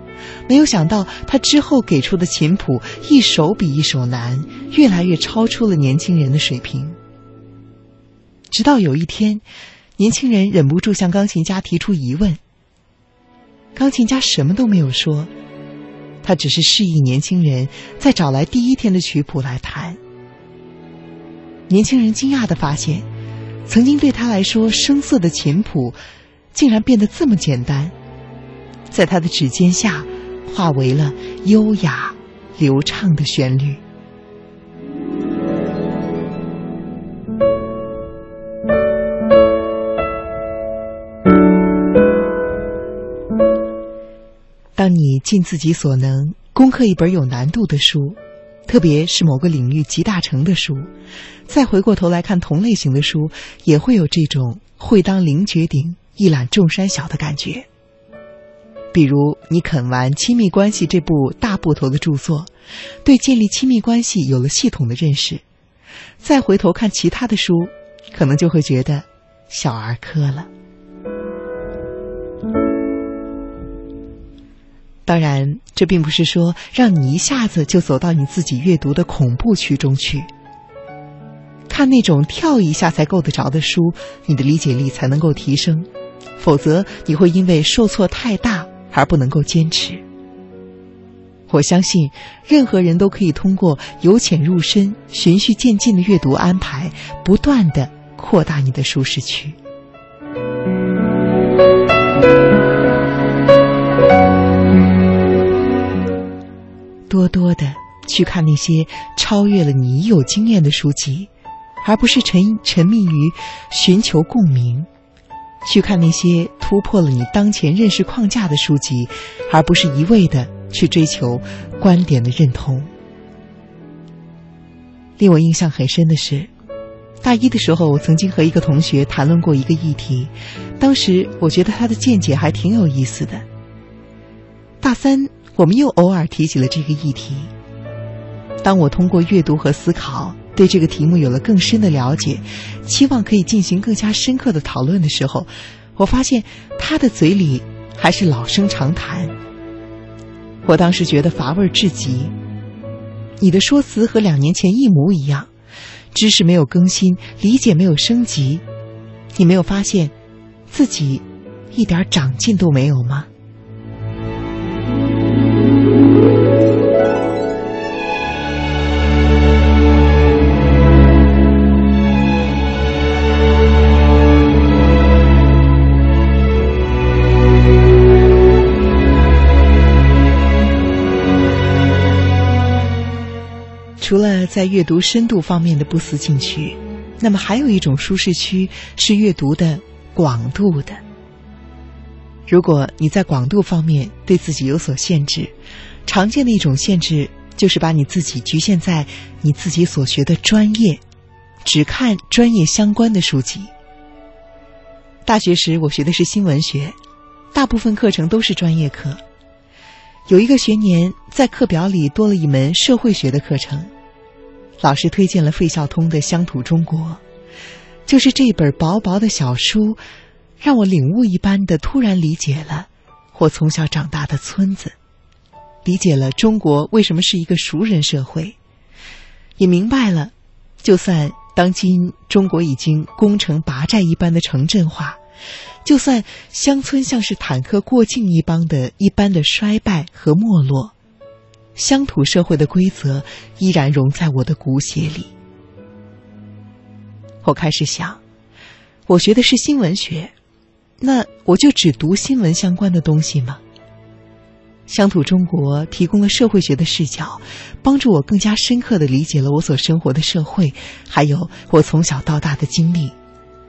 没有想到他之后给出的琴谱一首比一首难，越来越超出了年轻人的水平。直到有一天。年轻人忍不住向钢琴家提出疑问，钢琴家什么都没有说，他只是示意年轻人再找来第一天的曲谱来弹。年轻人惊讶的发现，曾经对他来说生涩的琴谱，竟然变得这么简单，在他的指尖下，化为了优雅流畅的旋律。尽自己所能攻克一本有难度的书，特别是某个领域集大成的书，再回过头来看同类型的书，也会有这种“会当凌绝顶，一览众山小”的感觉。比如，你啃完《亲密关系》这部大部头的著作，对建立亲密关系有了系统的认识，再回头看其他的书，可能就会觉得小儿科了。当然，这并不是说让你一下子就走到你自己阅读的恐怖区中去。看那种跳一下才够得着的书，你的理解力才能够提升，否则你会因为受挫太大而不能够坚持。我相信，任何人都可以通过由浅入深、循序渐进的阅读安排，不断的扩大你的舒适区。多的去看那些超越了你已有经验的书籍，而不是沉沉迷于寻求共鸣；去看那些突破了你当前认识框架的书籍，而不是一味的去追求观点的认同。令我印象很深的是，大一的时候，我曾经和一个同学谈论过一个议题，当时我觉得他的见解还挺有意思的。大三。我们又偶尔提起了这个议题。当我通过阅读和思考对这个题目有了更深的了解，期望可以进行更加深刻的讨论的时候，我发现他的嘴里还是老生常谈。我当时觉得乏味至极。你的说辞和两年前一模一样，知识没有更新，理解没有升级，你没有发现自己一点长进都没有吗？除了在阅读深度方面的不思进取，那么还有一种舒适区是阅读的广度的。如果你在广度方面对自己有所限制，常见的一种限制就是把你自己局限在你自己所学的专业，只看专业相关的书籍。大学时我学的是新闻学，大部分课程都是专业课。有一个学年在课表里多了一门社会学的课程。老师推荐了费孝通的《乡土中国》，就是这本薄薄的小书，让我领悟一般的突然理解了我从小长大的村子，理解了中国为什么是一个熟人社会，也明白了，就算当今中国已经攻城拔寨一般的城镇化，就算乡村像是坦克过境一般的一般的衰败和没落。乡土社会的规则依然融在我的骨血里。我开始想，我学的是新闻学，那我就只读新闻相关的东西吗？乡土中国提供了社会学的视角，帮助我更加深刻的理解了我所生活的社会，还有我从小到大的经历。